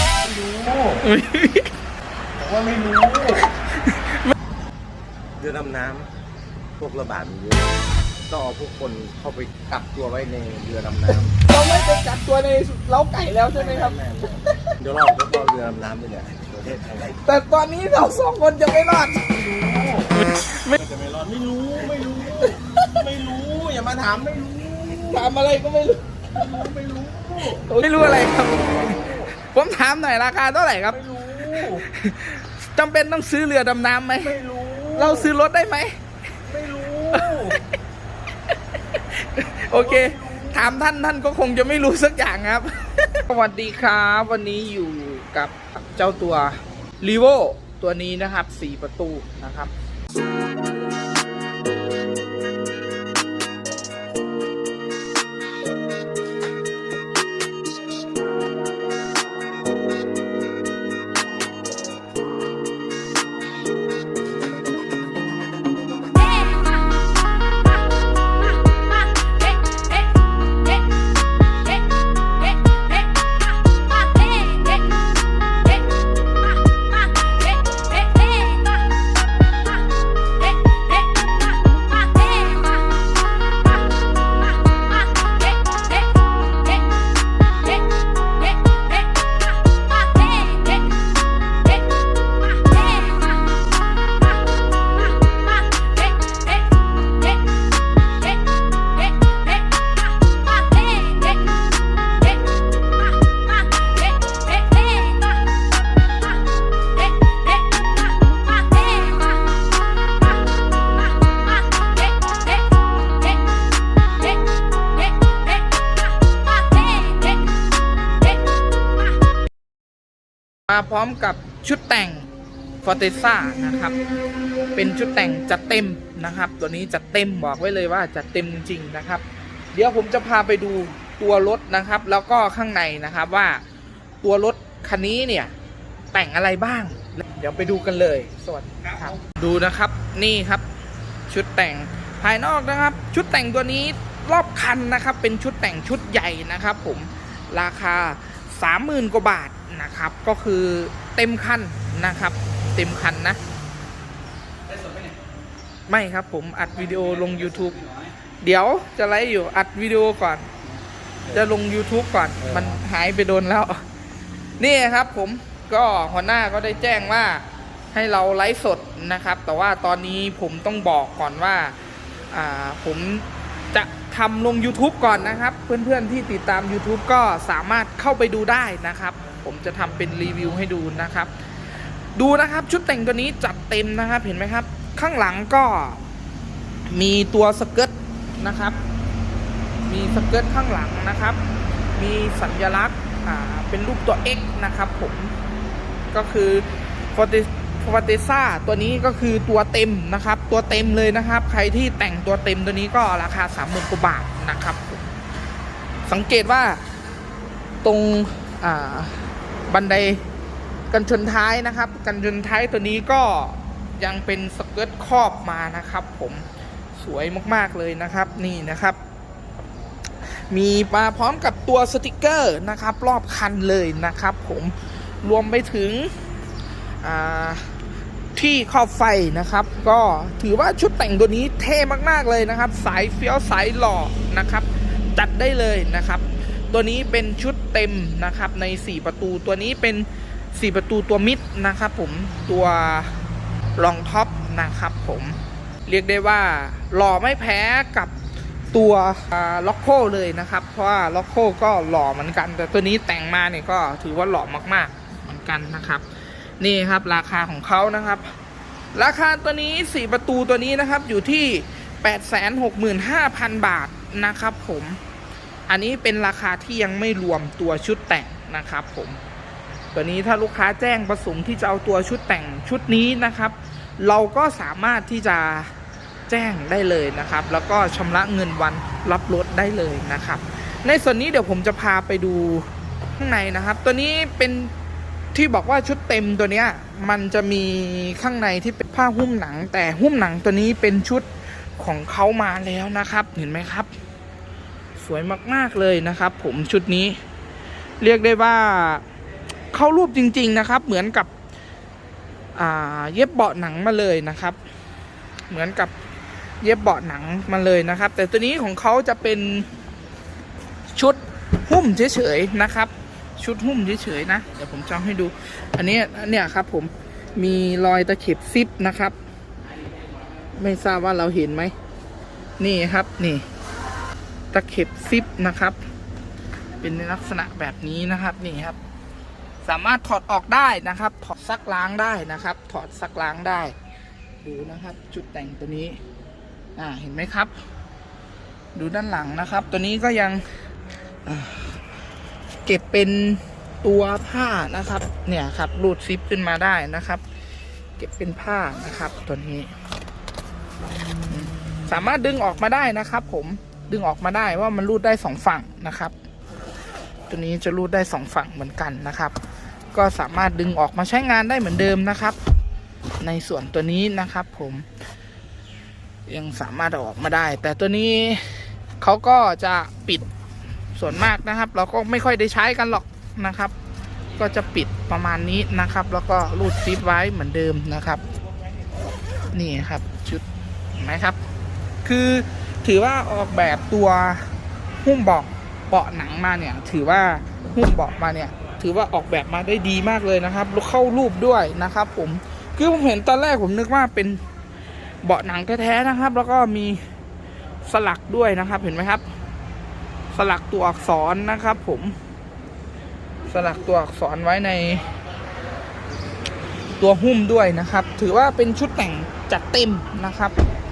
ไม่รู้ผมว่าไม่รู้เรือดำน้ำพวกระบาดมันเยอะต้องเอาพวกคนเข้าไปกักตัวไว้ในเรือดำน้ำเราไม่ไปกักตัวในเล้าไก่แล้วใช่ไหมครับแน่ๆเดี๋ยวเราก็เอาเรือดำน้ำนี่แหละประเทศไทยแต่ตอนนี้เราสองคนจะไม่รอดไม่จะไม่รอดไม่รู้ไม่รู้ไม่รู้อย่า มาถามไม่รู้ถามอะไรก็ไม่รู้ไม่รู้ไม่รู้อะไรครับ ผมถามหน่อยราคาเท่าไหร่ครับไม่รู้จำเป็นต้องซื้อเรือดำน้ำไหมไม่รู้ เราซื้อรถได้ไหมไม่รู้ โอเค ถามท่านท่านก็คงจะไม่รู้สักอย่างครับ สวัสดีครับ วันนี้อยู่กับเจ้าตัว r ีโวตัวนี้นะครับสี่ประตูนะครับ พร้อมกับชุดแต่งฟอร์เตซ่านะครับ เป็นชุดแต่งจัดเต็มนะครับ ตัวนี้จัดเต็มบอกไว้เลยว่าจัดเต็มจริง ๆ นะครับ เดี๋ยวผมจะพาไปดูตัวรถนะครับ แล้วก็ข้างในนะครับว่าตัวรถคันนี้เนี่ยแต่งอะไรบ้าง เดี๋ยวไปดูกันเลยสวัสดีครับ ดูนะครับนี่ครับ ชุดแต่งภายนอกนะครับ ชุดแต่งตัวนี้รอบคันนะครับ เป็นชุดแต่งชุดใหญ่นะครับ ผมราคา 30,000 กว่าบาทนะครับ ก็คือเต็มคันนะครับ เต็มคันนะ ไม่ครับผมอัดวิดีโอลง YouTube เดี๋ยวจะไลฟ์อยู่อัดวิดีโอก่อน จะลง YouTube ก่อนมันหายไปโดนแล้ว นี่ครับผมก็หัวหน้าก็ได้แจ้งว่าให้เราไลฟ์สดนะครับ แต่ว่าตอนนี้ผมต้องบอกก่อนว่าอ่าผมจะ ทำลง YouTube ก่อนนะครับ เพื่อนๆที่ติดตาม YouTube ก็สามารถเข้าไปดูได้นะครับ ผมจะทำเป็นรีวิวให้ดูนะครับ ดูนะครับชุดแต่งตัวนี้จัดเต็มนะครับเห็นไหมครับ ข้างหลังก็มีตัวสเกิร์ตนะครับ มีสเกิร์ตข้างหลังนะครับ มีสัญลักษณ์เป็นรูปตัว X นะครับผมก็คือ ฟอร์ติฟอร์ติซ่าตัวนี้ก็คือตัวเต็มนะครับ ตัวเต็มเลยนะครับ ใครที่แต่งตัวเต็มตัวนี้ก็ราคา 3 0,000กว่าบาทนะครับ สังเกตว่าตรงบันไดกันชนท้ายนะครับ กันชนท้ายตัวนี้ก็ยังเป็นสเกิร์ตครอบมานะครับ ผมสวยมากๆเลยนะครับนี่นะครับ มีมาพร้อมกับตัวสติกเกอร์นะครับ รอบคันเลยนะครับ ผมรวมไปถึงอ่า ที่ครอบไฟนะครับ ก็ถือว่าชุดแต่งตัวนี้เท่มากๆเลยนะครับ สายเฟี้ยวสายหล่อนะครับ จัดได้เลยนะครับ ตัวนี้เป็นชุดเต็มนะครับใน 4 ประตูตัวนี้เป็น 4 ประตูตัวมิดนะครับผมตัวรองท็อปนะครับผมเรียกได้ว่าหล่อไม่แพ้กับตัวล็อกโคเลยนะครับ เพราะว่าล็อกโคก็หล่อเหมือนกัน แต่ตัวนี้แต่งมาเนี่ยก็ถือว่าหล่อมากๆเหมือนกันนะครับ นี่ครับราคาของเขานะครับ ราคาตัวนี้ 4 ประตูตัวนี้นะครับอยู่ที่ 865,000 บาทนะครับผมอันนี้เป็นราคาที่ยังไม่รวมตัวชุดแต่งนะครับผมตัวนี้ถ้าลูกค้าแจ้งประสงค์ที่จะเอาตัวชุดแต่งชุดนี้นะครับ เราก็สามารถที่จะแจ้งได้เลยนะครับ แล้วก็ชำระเงินวันรับรถได้เลยนะครับ ในส่วนนี้เดี๋ยวผมจะพาไปดูข้างในนะครับ ตัวนี้เป็น ที่บอกว่าชุดเต็มตัวเนี้ยมันจะมีข้างในที่เป็นผ้าหุ้มหนัง แต่หุ้มหนังตัวนี้เป็นชุดของเขามาแล้วนะครับ เห็นไหมครับ สวยมากๆเลยนะครับ ผมชุดนี้ เรียกได้ว่าเข้ารูปจริง ๆนะครับ เหมือนกับเย็บเบาะหนังมาเลยนะครับ เหมือนกับเย็บเบาะหนังมาเลยนะครับ แต่ตัวนี้ของเขาจะเป็นชุดหุ้มเฉยๆนะครับ ชุดหุ้มเฉยๆนะ เดี๋ยวผมจอาให้ดู อันนี้เนี่ยครับผมมีรอยตะเข็บซิปนะครับ ไม่ทราบว่าเราเห็นไหม นี่ครับนี่ ตะเข็บซิปนะครับ เป็นในลักษณะแบบนี้นะครับนี่ครับ สามารถถอดออกได้นะครับ ถอดซักล้างได้นะครับ ถอดซักล้างได้ ดูนะครับ จุดแต่งตัวนี้ อ่าเห็นไหมครับ ดูด้านหลังนะครับ ตัวนี้ก็ยังอ่า เก็บเป็นตัวผ้านะครับ เนี่ยครับรูดซิปขึ้นมาได้นะครับ เก็บเป็นผ้านะครับ ตัวนี้ สามารถดึงออกมาได้นะครับ ผมดึงออกมาได้ว่ามันรูดได้สองฝั่งนะครับ ตัวนี้จะรูดได้สองฝั่งเหมือนกันนะครับ ก็สามารถดึงออกมาใช้งานได้เหมือนเดิมนะครับ ในส่วนตัวนี้นะครับ ผม ยังสามารถออกมาได้ แต่ตัวนี้เขาก็จะปิด ส่วนมากนะครับ เราก็ไม่ค่อยได้ใช้กันหรอกนะครับ ก็จะปิดประมาณนี้นะครับ แล้วก็รูดซิปไว้เหมือนเดิมนะครับ นี่ครับชุดเห็นไหมครับ คือถือว่าออกแบบตัวหุ้มเบาะเบาะหนังมาเนี่ย ถือว่าหุ้มเบาะมาเนี่ย ถือว่าออกแบบมาได้ดีมากเลยนะครับเข้ารูปด้วยนะครับ ผมคือผมเห็นตอนแรกผมนึกว่าเป็นเบาะหนังแท้ๆนะครับ แล้วก็มีสลักด้วยนะครับเห็นไหมครับ ลักตัวอักษรนะครับ ผม สลักตัวอักษรไว้ใน ตัวหุ้มด้วยนะครับ ถือว่าเป็นชุดแต่งจัดเต็มนะครับ